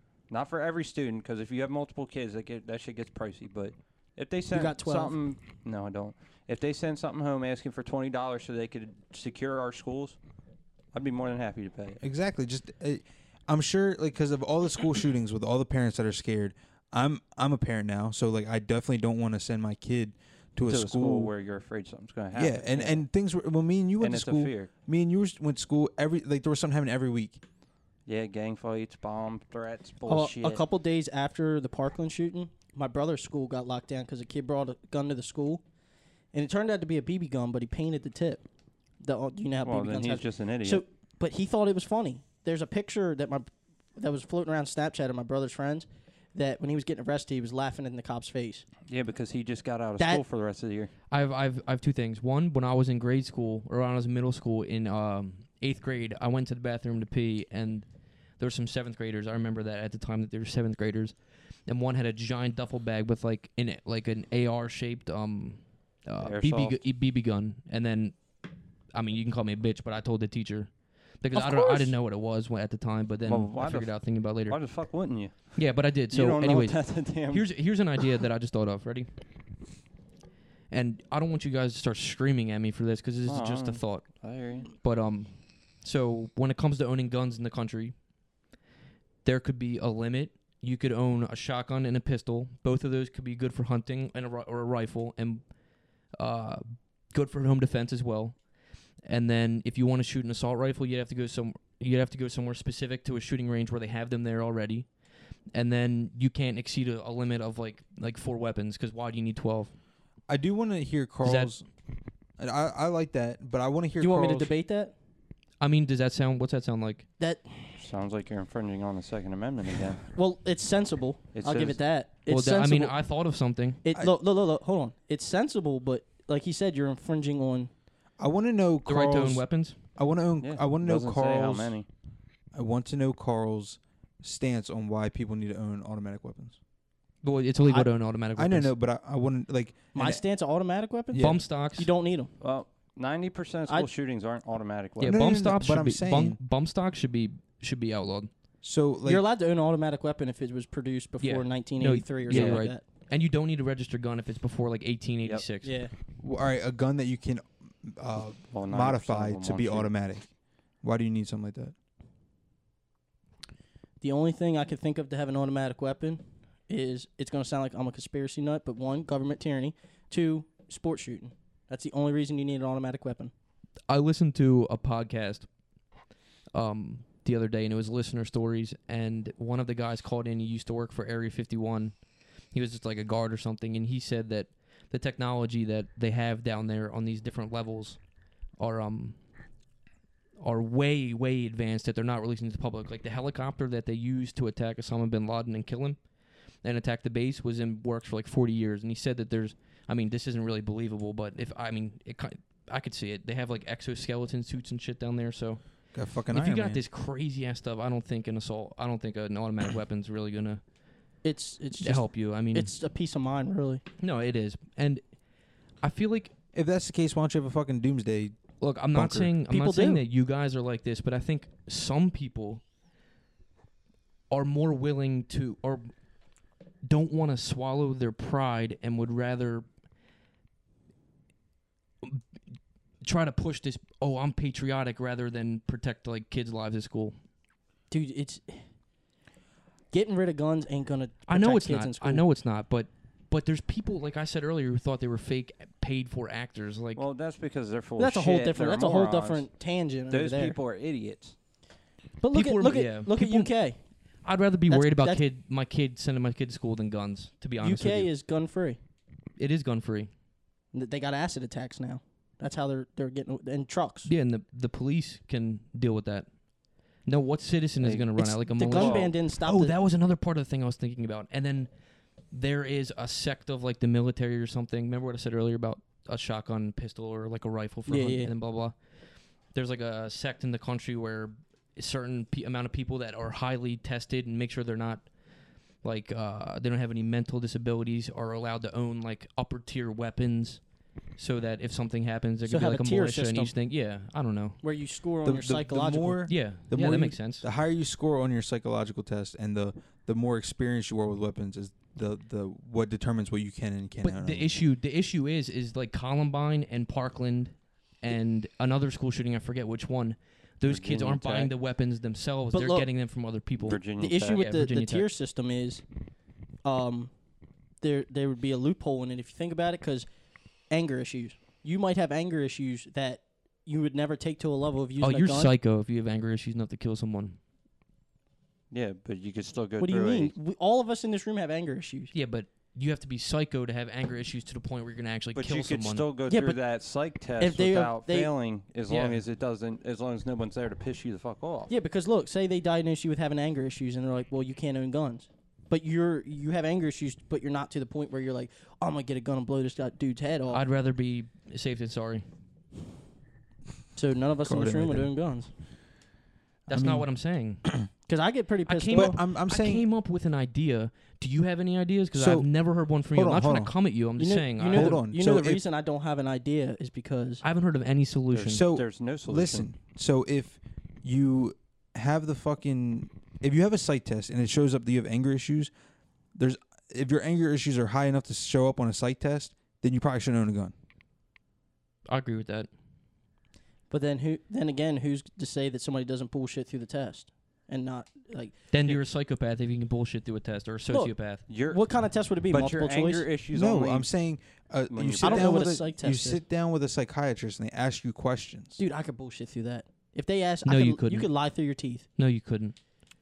not for every student, because if you have multiple kids, that get that shit gets pricey. But if they sent got 12. something, no, I don't. If they send something home asking for twenty dollars so they could secure our schools, I'd be more than happy to pay it. Exactly. Just uh, I'm sure like because of all the school shootings with all the parents that are scared. I'm I'm a parent now, so like I definitely don't want to send my kid to a To school, a school where you're afraid something's going to happen. Yeah, and and things were well. Me and you went And to it's a school. fear. Me and you was- went to school every like there was something happening every week. yeah, gang fights, bomb threats, Oh, bullshit. a couple days after the Parkland shooting, my brother's school got locked down because a kid brought a gun to the school, and it turned out to be a BB gun, but he painted the tip. The oh, you know how Well, BB then guns he's have- just an idiot. So, but he thought it was funny. There's a picture that my that was floating around Snapchat of my brother's friends that when he was getting arrested, he was laughing in the cop's face. yeah, because he just got out of That- school for the rest of the year. I've I've I've two things. One, when I was in grade school or when I was in middle school in um, eighth grade, I went to the bathroom to pee, and there were some seventh graders. I remember that at the time that there were seventh graders, and one had a giant duffel bag with like in it like an AR shaped um uh, BB Airsoft. gu- BB gun, and then I mean you can call me a bitch, but I told the teacher because Of I don't I course. didn't know what it was when- at the time, but then Well, why I the figured f- out thinking about it later. Why the fuck wouldn't you? Yeah, but I did. So, you don't anyways, know what that's a damn. here's here's an idea that I just thought of. Ready? And I don't want you guys to start screaming at me for this because this is just a Uh-uh. thought. I hear you. But um, so when it comes to owning guns in the country, there could be a limit. You could own a shotgun and a pistol. Both of those could be good for hunting and a, ri- or a rifle. And uh, good for home defense as well. And then if you want to shoot an assault rifle, you'd have to go some you'd have to go somewhere specific to a shooting range where they have them there already. And then you can't exceed a, a limit of like like four weapons because why do you need twelve? I do want to hear that- Carl's. and I, I like that, but I want to hear. You want me to Carl's- Debate that. I mean, does that sound? What's that sound like? That Sounds like you're infringing on the Second Amendment again. well, it's sensible. It I'll give says- it that. It's Well, that- I mean, sensible. I thought of something. It look, look, look, look, hold on. It's sensible, but like he said, you're infringing on. I want to know The right Carl's to own weapons. I want to own. Yeah, I want to know doesn't say how Carl's. many. I want to know Carl's stance on why people need to own automatic weapons. Well, it's illegal I- to own automatic. I know, weapons. no, but I, I want to like My and- stance on automatic weapons. Yeah. Bump stocks. You don't need them. Well, ninety percent of I- school shootings aren't automatic Yeah, weapons. No, no, bump no, no, stocks but should I'm be saying- bump, bump stocks should be should be outlawed. So like you're allowed to own an automatic weapon if it was produced before Yeah. No, 1983 or yeah, something right. like that. And you don't need a registered gun if it's before like 1886. Yeah. w- all right, a gun that you can uh, Well, 90% of modify them to won't be shoot. automatic. Why do you need something like that? The only thing I could think of to have an automatic weapon is it's going to sound like I'm a conspiracy nut, but one, government tyranny. Two, sports shooting. That's the only reason you need an automatic weapon. I listened to a podcast um the other day and it was listener stories and one of the guys called in he used to work for Area 51. He was just like a guard or something and he said that the technology that they have down there on these different levels are um are way way advanced that they're not releasing to the public like the helicopter that they used to attack Osama bin Laden and kill him and attack the base was in works for like 40 years and he said that there's I mean this isn't really believable but if I mean it ki- I could see it they have like exoskeleton suits and shit down there so Got fucking. if you Iron got Man. this crazy ass stuff I don't think an assault I don't think an automatic weapon's really going to It's it's just help you I mean it's a peace of mind, really. no it is and I feel like if that's the case, why don't you have a fucking doomsday? Look, I'm not Bunker. saying I'm People not saying do. that you guys are like this, but I think some people are more willing to or don't want to swallow their pride and would rather try to push this oh I'm patriotic rather than protect like kids' lives at school. Dude, it's getting rid of guns ain't going to. I know it's kids not. In school. I know it's not, but but there's people like I said earlier who thought they were fake paid for actors like Well, that's because they're full. Oh, That's a of whole shit, different. they're That's a whole morons. different tangent over Those there. people are idiots. but look at people are- look at yeah, look people- at UK. I'd rather be That's- worried about that's- kid my kid sending my kid to school than guns, to be honest UK with you. is gun free. it is gun free. They got acid attacks now. That's how they're they're getting and trucks. Yeah, and the the police can deal with that. No, what citizen is They- going to run It's- out like a the militia? gun ban didn't stop. oh, the- that was another part of the thing I was thinking about. And then there is a sect of like the military or something. Remember what I said earlier about a shotgun, pistol, or like a rifle for Yeah, hunt, yeah. and then blah blah. There's like a sect in the country where a certain pe- amount of people that are highly tested and make sure they're not like uh, they don't have any mental disabilities are allowed to own like upper tier weapons. So that if something happens, there So could be have like a a, tier militia and system. each thing. Yeah, I don't know. where you score on The, your the- the psychological. more, Yeah, the yeah, more that you- makes sense. The higher you score on your psychological test, and the the more experience you are with weapons is the the what determines what you can and can't. own. But the issue, the issue is, is like Columbine and Parkland, and another school shooting. I forget which one. Those kids Virginia aren't buying Tech. the weapons themselves. But They're look, getting them from other people. Virginia. the issue Tech. Mm, Yeah, with the, the Virginia Tech. tier system is, um, there there would be a loophole in it if you think about it, because anger issues. You might have anger issues that you would never take to a level of using oh, a you're gun. psycho if you have anger issues enough to kill someone. yeah, but you could still go what do you through mean? We, all of us in this room have anger issues. Yeah, but you have to be psycho to have anger issues to the point where you're gonna actually a. But kill you could someone. still go Yeah, through but that psych if test they- without they- failing, as long Yeah. as it doesn't, as long as no one's there to piss you the fuck off. Yeah, because look, say they diagnose you with having anger issues, and they're like, "Well, you can't own guns," but you're you have anger issues, but you're not to the point where you're like, "I'm gonna get a gun and blow this guy- dude's head off." I'd rather be safe than sorry. so none of us in Called this it room right would there. own guns. That's mean- not what I'm saying. Because I get pretty I pissed came off. up. I'm- I'm I saying- came up with an idea. Do you have any ideas? Because So- I've never heard one from you. hold on, I'm not hold trying to on. come at you. I'm You just know, saying. you I, know Hold the, on. You So know the if- reason I don't have an idea is because I haven't heard of any solution. So There's no solution. Listen, so if you have the fucking if you have a psych test and it shows up that you have anger issues, there's if your anger issues are high enough to show up on a psych test, then you probably shouldn't own a gun. I agree with that. But then who? Then again, who's to say that somebody doesn't bullshit through the test? and not like Then you're a psychopath if you can bullshit through a test or a Look, sociopath. what kind of test would it be? but your Multiple choice. anger issues no, only I'm saying uh, when you you- sit I don't down know what with a a- psych you test is. sit down with a psychiatrist and they ask you questions. Dude, I could bullshit through that. If they ask, No, I could, you couldn't. You could lie through your teeth. No, you couldn't.